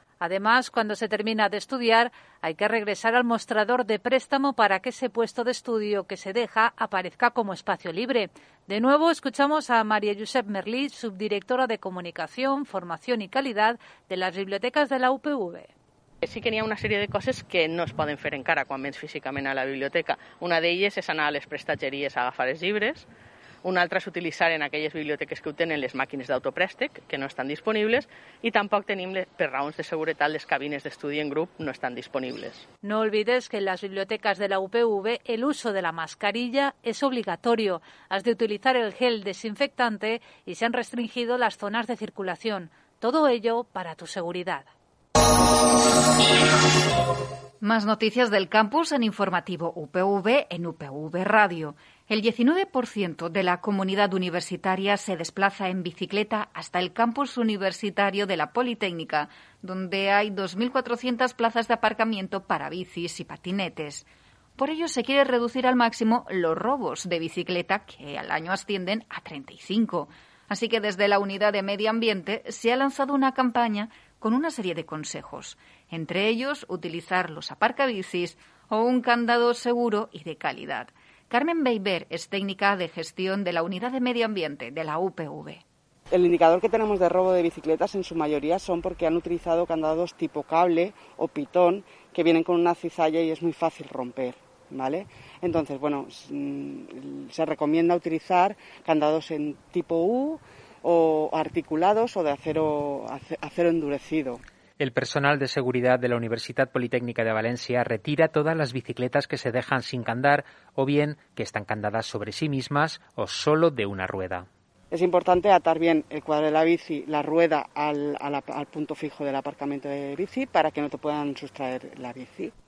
Además, cuando se termina de estudiar, hay que regresar al mostrador de préstamo para que ese puesto de estudio que se deja aparezca como espacio libre. De nuevo, escuchamos a María Josep Merlí, subdirectora de Comunicación, Formación y Calidad de las bibliotecas de la UPV. Sí que ha una sèrie de coses que no es poden fer encara quan vens físicament a la biblioteca. Una d'elles és anar a les prestatgeries a agafar els llibres, una altra és utilitzar en aquelles biblioteques que ho tenen les màquines d'autoprèstec, que no estan disponibles, i tampoc tenim, per raons de seguretat, les cabines d'estudi en grup no estan disponibles. No olvides que en las bibliotecas de la UPV el uso de la mascarilla es obligatorio. Has de utilizar el gel desinfectante y se han restringido las zonas de circulación. Todo ello para tu seguridad. Más noticias del campus en informativo UPV en UPV Radio. El 19% de la comunidad universitaria se desplaza en bicicleta hasta el campus universitario de la Politécnica, donde hay 2.400 plazas de aparcamiento para bicis y patinetes. Por ello se quiere reducir al máximo los robos de bicicleta, que al año ascienden a 35. Así que desde la Unidad de Medio Ambiente se ha lanzado una campaña con una serie de consejos, entre ellos utilizar los aparcabicis o un candado seguro y de calidad. Carmen Beiber es técnica de gestión de la Unidad de Medio Ambiente de la UPV. El indicador que tenemos de robo de bicicletas en su mayoría son porque han utilizado candados tipo cable o pitón que vienen con una cizalla y es muy fácil romper. ¿Vale? Entonces, bueno, mm, se recomienda utilizar candados en tipo U o articulados o de acero, acero endurecido. El personal de seguridad de la Universidad Politécnica de Valencia retira todas las bicicletas que se dejan sin candar o bien que están candadas sobre sí mismas o solo de una rueda. Es importante atar bien el cuadro de la bici, la rueda al, al punto fijo del aparcamiento de bici para que no te puedan sustraer la bici.